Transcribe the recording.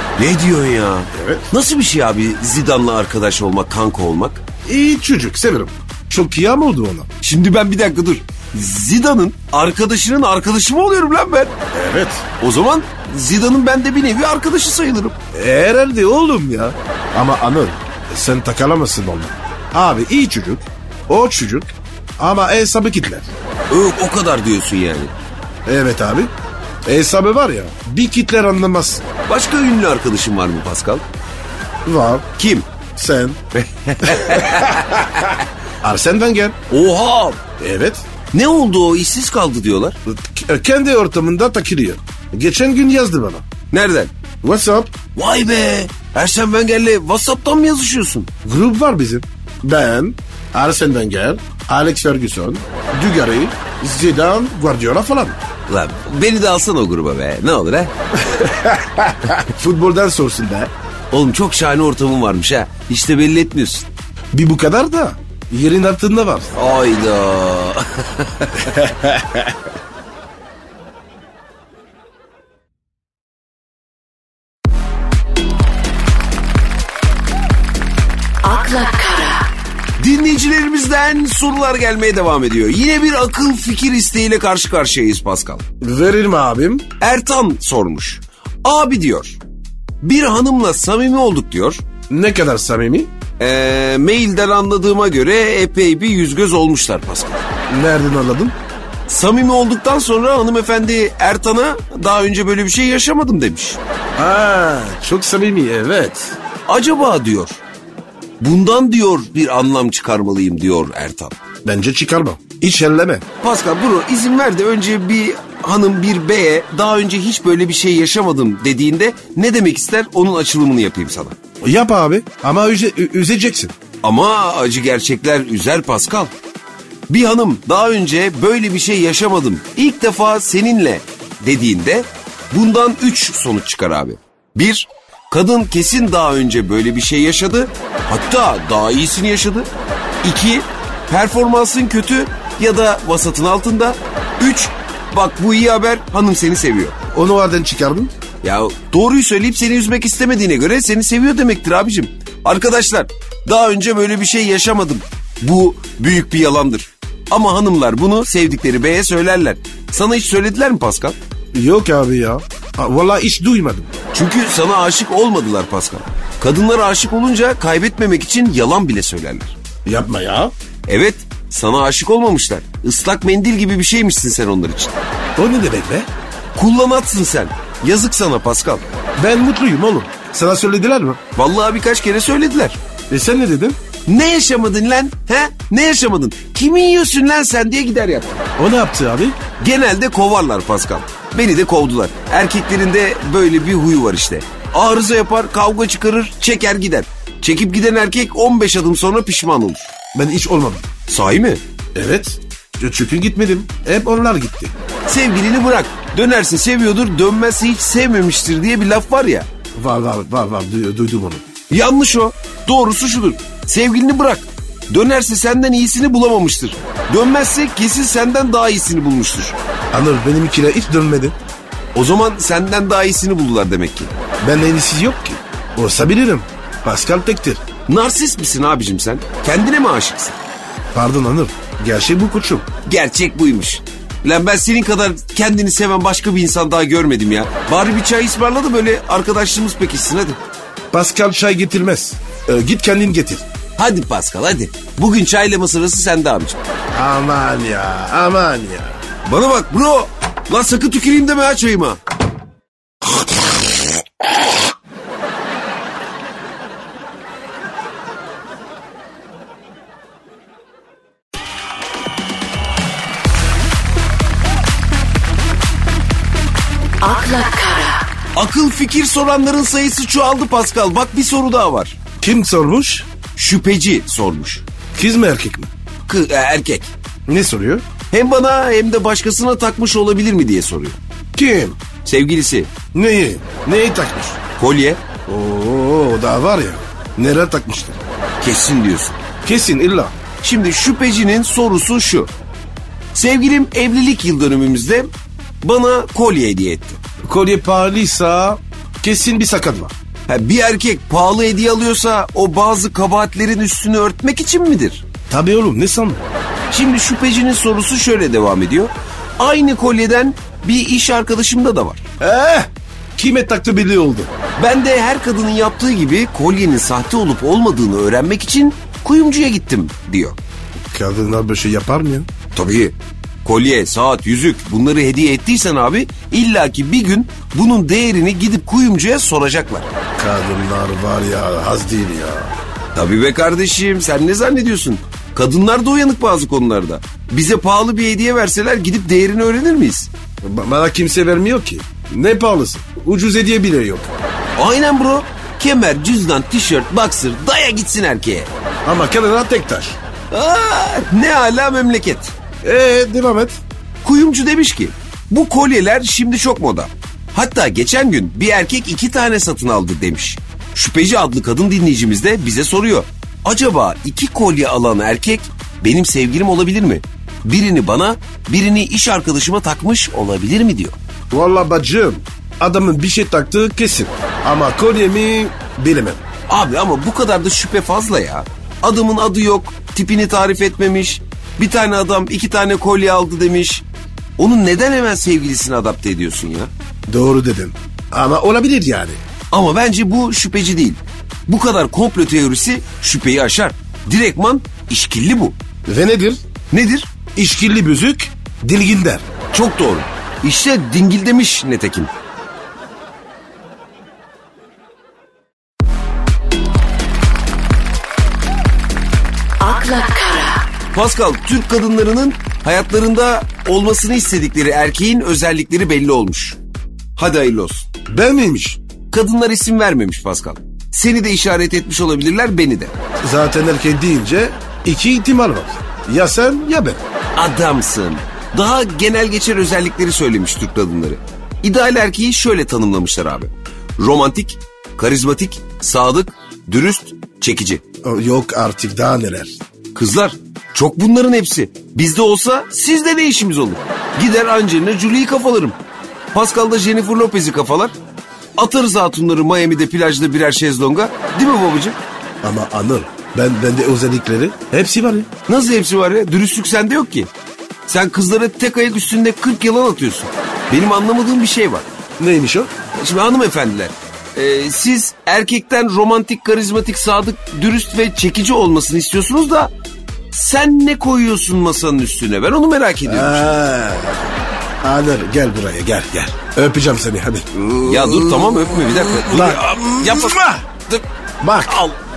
Ne diyorsun ya? Evet. Nasıl bir şey abi Zidane'la arkadaş olmak, kanka olmak? İyi çocuk severim. Çok iyi ama oldu ona. Şimdi ben bir dakika dur. Zidane'ın arkadaşının arkadaşı mı oluyorum lan ben? Evet. O zaman Zidane'ın ben de bir nevi arkadaşı sayılırım. Herhalde oğlum ya. Ama Anıl sen takalamasın onu. Abi iyi çocuk. O çocuk. Ama hesabı kitler. Ö, o kadar diyorsun yani. Evet abi. E, Hesabı var ya bir kitler anlamaz. Başka ünlü arkadaşın var mı Pascal? Var. Kim? Sen. Arsene Wenger. Oha! Evet. Ne oldu o işsiz kaldı diyorlar. K- kendi ortamında takılıyor. Geçen gün yazdı bana. Nereden? WhatsApp Vay be! Ersen Wenger'le Whatsapp'tan mı yazışıyorsun? grup var bizim. Ben, Arsene Wenger, Alex Ferguson, Dugarry, Zidane, Guardiola falan. Lan beni de alsana o gruba be. Ne olur ha? Futboldan sorsun be. Oğlum çok şahane ortamın varmış ha. Hiç de belli etmiyorsun. Bir bu kadar da yerin altında var. Ayda. akla kara, Dinleyicilerimizden sorular gelmeye devam ediyor. Yine bir akıl fikir isteğiyle karşı karşıyayız Pascal. Verir mi abim? Ertan sormuş. Abi diyor. Bir hanımla samimi olduk diyor. Ne kadar samimi? Ee, mailden anladığıma göre epey bir yüz göz olmuşlar Pascal. Nereden anladın? Samimi olduktan sonra hanımefendi Ertan'a daha önce böyle bir şey yaşamadım demiş. Ha, çok samimi evet. Acaba diyor. Bundan diyor bir anlam çıkarmalıyım diyor Ertan. Bence çıkarma. Hiç elleme. Pascal bunu izin ver de önce bir hanım bir beye daha önce hiç böyle bir şey yaşamadım dediğinde ne demek ister onun açılımını yapayım sana. Yap abi ama üze, ü- üzeceksin. Ama acı gerçekler üzer Pascal. Bir hanım daha önce böyle bir şey yaşamadım ilk defa seninle dediğinde bundan 3 sonuç çıkar abi. 1. Kadın kesin daha önce böyle bir şey yaşadı hatta daha iyisini yaşadı. 2. Performansın kötü ya da vasatın altında. 3. Bak bu iyi haber hanım seni seviyor. Onu oradan çıkardın. Ya doğruyu söyleyip seni üzmek istemediğine göre seni seviyor demektir abicim. Arkadaşlar daha önce böyle bir şey yaşamadım. Bu büyük bir yalandır. Ama hanımlar bunu sevdikleri beye söylerler. Sana hiç söylediler mi Pascal? Yok abi ya. Ha, vallahi hiç duymadım. Çünkü sana aşık olmadılar Pascal. Kadınlara aşık olunca kaybetmemek için yalan bile söylerler. Yapma ya. Evet sana aşık olmamışlar. Islak mendil gibi bir şeymişsin sen onlar için. O ne demek be? Kullanatsın sen. Yazık sana Pascal. Ben mutluyum oğlum. Sana söylediler mi? Vallahi birkaç kere söylediler. E sen ne dedin? Ne yaşamadın lan? He? Ne yaşamadın? Kimi yiyorsun lan sen diye gider yap. O ne yaptı abi? Genelde kovarlar Pascal. Beni de kovdular. Erkeklerin de böyle bir huyu var işte. Arıza yapar, kavga çıkarır, çeker gider. Çekip giden erkek 15 adım sonra pişman olur. Ben hiç olmadım. Sahi mi? Evet. E, Çünkü gitmedim. Hep onlar gitti. Sevgilini bırak. Dönerse seviyordur, dönmezse hiç sevmemiştir diye bir laf var ya. Var var var var Du- duydum onu. Yanlış o. Doğrusu şudur. Sevgilini bırak. Dönerse senden iyisini bulamamıştır. Dönmezse kesin senden daha iyisini bulmuştur. Anıl benim ikile hiç dönmedi. O zaman senden daha iyisini buldular demek ki. Ben en iyisi yok ki. Olsa bilirim. Pascal tektir. Narsist misin abicim sen? Kendine mi aşıksın? Pardon Anıl. Gerçeği bu koçum. Gerçek buymuş. Lan ben senin kadar kendini seven başka bir insan daha görmedim ya. Bari bir çay ısmarla da böyle arkadaşlığımız pekişsin hadi. Pascal çay getirmez. Ee, git kendin getir. Hadi Pascal hadi. Bugün çaylama sırası sende abicim. Aman ya aman ya. Bana bak bro. Lan sakın tüküreyim deme ha çayıma. akla kara, Akıl fikir soranların sayısı çoğaldı Pascal. Bak bir soru daha var. Kim sormuş? Şüpheci sormuş. Kız mı erkek mi? Kı- e, erkek. Ne soruyor? Hem bana hem de başkasına takmış olabilir mi diye soruyor. Kim? Sevgilisi, Neyi? Neyi takmış? kolye Oo o da var ya. Nereye takmıştır? kesin diyorsun. Kesin illa. Şimdi şüphecinin sorusu şu. Sevgilim evlilik yıl dönümümüzde bana kolye hediye etti. Kolye pahalıysa kesin bir sakat var. Ha, bir erkek pahalı hediye alıyorsa o bazı kabahatlerin üstünü örtmek için midir? Tabii oğlum ne sandın? Şimdi şüphecinin sorusu şöyle devam ediyor. Aynı kolyeden bir iş arkadaşımda da var. Eh, kime taktı belli oldu. Ben de her kadının yaptığı gibi kolyenin sahte olup olmadığını öğrenmek için kuyumcuya gittim diyor. Kadınlar böyle şey yapar mı ya? Tabii. Kolye, saat, yüzük bunları hediye ettiysen abi illaki bir gün bunun değerini gidip kuyumcuya soracaklar. Kadınlar var ya az değil ya. Tabii be kardeşim sen ne zannediyorsun? Kadınlar da uyanık bazı konularda. Bize pahalı bir hediye verseler gidip değerini öğrenir miyiz? Ba- bana kimse vermiyor ki. Ne pahalısı? Ucuz hediye bile yok. Aynen bro. Kemer, cüzdan, tişört, boxer daya gitsin erkeğe. Ama kadına tek taş. Aa, ne ala memleket. Eee E, devam et. Kuyumcu demiş ki bu kolyeler şimdi çok moda. Hatta geçen gün bir erkek iki tane satın aldı demiş. Şüpheci adlı kadın dinleyicimiz de bize soruyor. Acaba iki kolye alan erkek benim sevgilim olabilir mi? Birini bana, birini iş arkadaşıma takmış olabilir mi diyor. Vallahi bacım adamın bir şey taktığı kesin. Ama kolye mi bilemem. Abi ama bu kadar da şüphe fazla ya. Adamın adı yok, tipini tarif etmemiş. Bir tane adam iki tane kolye aldı demiş. Onu neden hemen sevgilisine adapte ediyorsun ya? Doğru dedin. Ama olabilir yani. Ama bence bu şüpheci değil. Bu kadar komplo teorisi şüpheyi aşar. Direktman işkilli bu. Ve nedir? Nedir? İşkilli büzük, dilgin der. Çok doğru. İşte dingil demiş netekim. akla kara, Pascal, Türk kadınlarının hayatlarında olmasını istedikleri erkeğin özellikleri belli olmuş. Hadi hayırlı olsun. Ben miymiş? Kadınlar isim vermemiş Pascal. Seni de işaret etmiş olabilirler, beni de. Zaten erkek deyince iki ihtimal var. Ya sen ya ben. Adamsın. Daha genel geçer özellikleri söylemiş Türk kadınları. İdeal erkeği şöyle tanımlamışlar abi. Romantik, karizmatik, sadık, dürüst, çekici. O, Yok artık daha neler. Kızlar çok bunların hepsi. Bizde olsa sizde ne işimiz olur? Gider Angelina Jolie'yi kafalarım. Pascal da Jennifer Lopez'i kafalar. Atarız hatunları Miami'de plajda birer şezlonga. Değil mi babacığım? Ama Anıl ben bende özellikleri hepsi var ya. Nasıl hepsi var ya? Dürüstlük sende yok ki. Sen kızlara tek ayak üstünde 40 yalan atıyorsun. Benim anlamadığım bir şey var. Neymiş o? Şimdi hanımefendiler, e, siz erkekten romantik, karizmatik, sadık, dürüst ve çekici olmasını istiyorsunuz da sen ne koyuyorsun masanın üstüne? Ben onu merak ediyorum. Ha. Anıl gel buraya Ee, gel gel. Öpeceğim seni hadi. Ya dur tamam öpme bir dakika. Dur, Lan. ya, yapma. Dur, Bak Al.